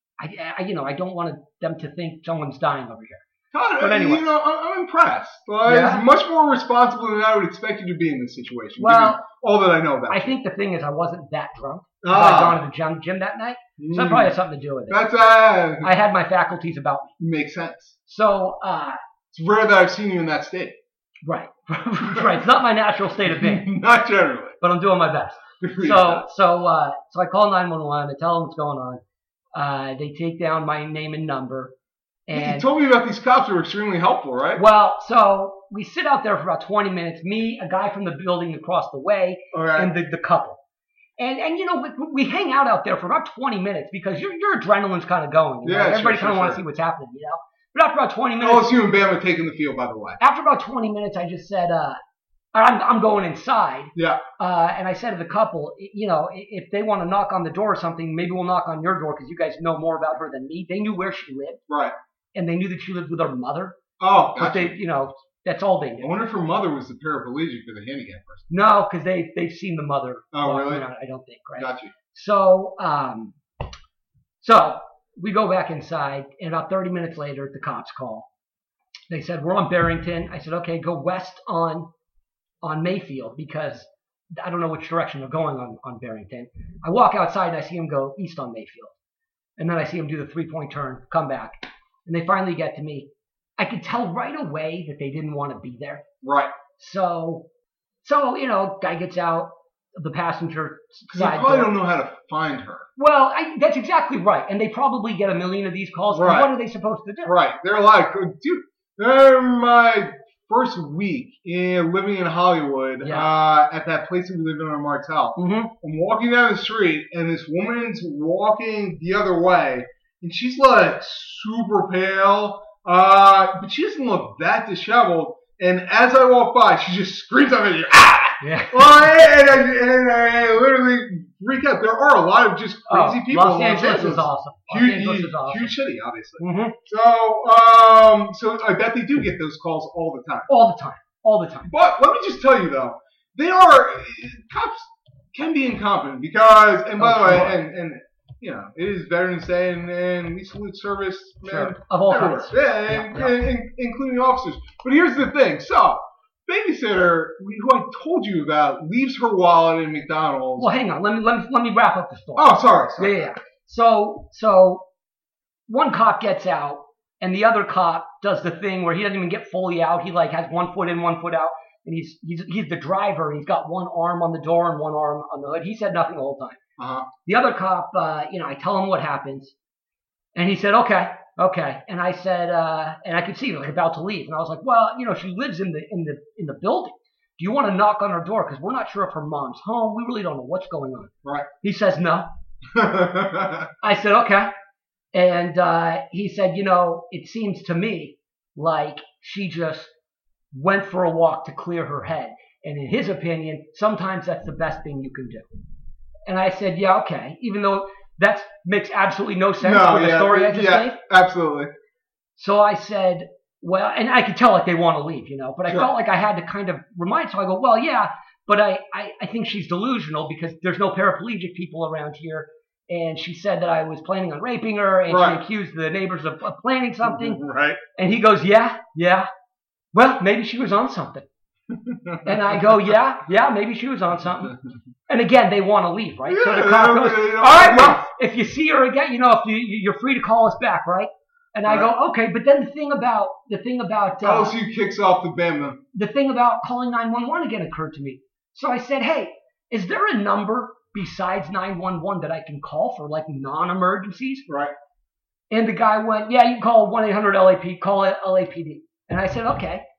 I, I, you know, I don't want them to think someone's dying over here. God, But anyway. you know, I'm, I'm impressed. Like, Yeah. it's much more responsible than I would expect you to be in this situation. Well- given all that I know about I you. think the thing is, I wasn't that drunk. 'cause I'd Ah, gone to the gym, gym that night, so that mm, probably has something to do with it. that's uh, I had my faculties about me. makes sense. So, uh, It's rare that I've seen you in that state. right, right. It's not my natural state of being, Not generally. but I'm doing my best. So, so, uh, so I call 911. I tell them what's going on. Uh, they take down my name and number, you and told me about these cops who were extremely helpful, right? well, so we sit out there for about 20 minutes. Me, a guy from the building across the way, All right. and the, the couple. And and you know we, we hang out out there for about 20 minutes because your your adrenaline's kind of going. you know? Yeah, sure, Everybody sure, kind of wants to sure. Oh. see what's happening, you know. But after about 20 minutes, LSU and Bama taking the field, by the way. after about 20 minutes, I just said, uh, I'm I'm going inside. Yeah. Uh, and I said to the couple, "I- you know, i- if they want to knock on the door or something, maybe we'll knock on your door because you guys know more about her than me. They knew where she lived Right. and they knew that she lived with her mother, Oh, but gotcha. they, you know, that's all they I knew. wonder if her mother was the paraplegic or the handicap person. No, because they they've seen the mother. Oh, walking really? around, I don't think, right? Gotcha. So, um, so we go back inside, and about 30 minutes later, the cops call. They said we're on Barrington. I said, okay, go west on on Mayfield because I don't know which direction they're going on on Barrington. I walk outside and I see him go east on Mayfield, and then I see him do the three point turn, come back, and they finally get to me. I could tell right away that they didn't want to be there. Right. So, so you know, guy gets out of the passenger Because side they probably door. don't know how to find her. Well, I, that's exactly right, and they probably get a million of these calls. and Right. What are they supposed to do? Right. They're like, dude, they're my first week in living in Hollywood Yeah. uh, at that place that we lived in on Martel. Mm-hmm. I'm walking down the street, and this woman's walking the other way, and she's like super pale, uh, but she doesn't look that disheveled. And as I walk by, she just screams at me, ah! Yeah. Well, and, and, and, freak out. There are a lot of just crazy people. Oh, Los in Angeles is awesome. Los Huge, Angeles is awesome. huge city, obviously. Mhm. So, um, so I bet they do get those calls all the time. All the time. All the time. But let me just tell you though, they are cops can be incompetent because, and by Oh, the way, sure. and and you know, it is Veterans Day, and, and we salute service men Sure. Of all everywhere. kinds. yeah, and, Yeah, and- and- including officers. But here's the thing: so babysitter, who I told you about, leaves her wallet in McDonald's. Well, hang on. Let me let me, let me wrap up the story. Oh, sorry. Yeah, sorry. yeah. yeah. So so one cop gets out and the other cop does the thing where he doesn't even get fully out. He like has one foot in, one foot out, and he's he's he's the driver. He's got one arm on the door and one arm on the hood. He said nothing the whole time. Uh-huh. The other cop, uh, you know, I tell him what happens, and he said, "Okay, okay." And I said, uh, and I could see he was like about to leave, and I was like, "Well, you know, she lives in the in the in the building. Do you want to knock on her door? Because we're not sure if her mom's home. We really don't know what's going on." Right. He says, "No." Uh-huh. I said, okay. And uh, he said, you know, it seems to me like she just went for a walk to clear her head. And in his opinion, sometimes that's the best thing you can do. And I said, yeah, okay. Even though that makes absolutely no sense No, for the yeah, story I just yeah. gave. Absolutely. So I said, well, and I could tell like they want to leave, you know, but I Sure. felt like I had to kind of remind. So I go, well, yeah, but I, I, I think she's delusional because there's no paraplegic people around here. And she said that I was planning on raping her and Right. Mm-hmm. she accused the neighbors of, of planning something. Right. And he goes, yeah, yeah. Well, maybe she was on something. And I go, yeah, yeah, maybe she was on something. And again, they want to leave, right? so the Yeah, cop they don't- goes, they don't all right, want to well, if you see her again, you know, if you, you- you're free to call us back, right? And I go, okay, but then the thing about the thing about uh, LSU kicks off the Bama. the thing about calling 911 again occurred to me. So I said, hey, is there a number besides 911 that I can call for like non-emergencies? Right. And the guy went, yeah, you can call 1-800-LAP, call it LAPD. And I said, okay.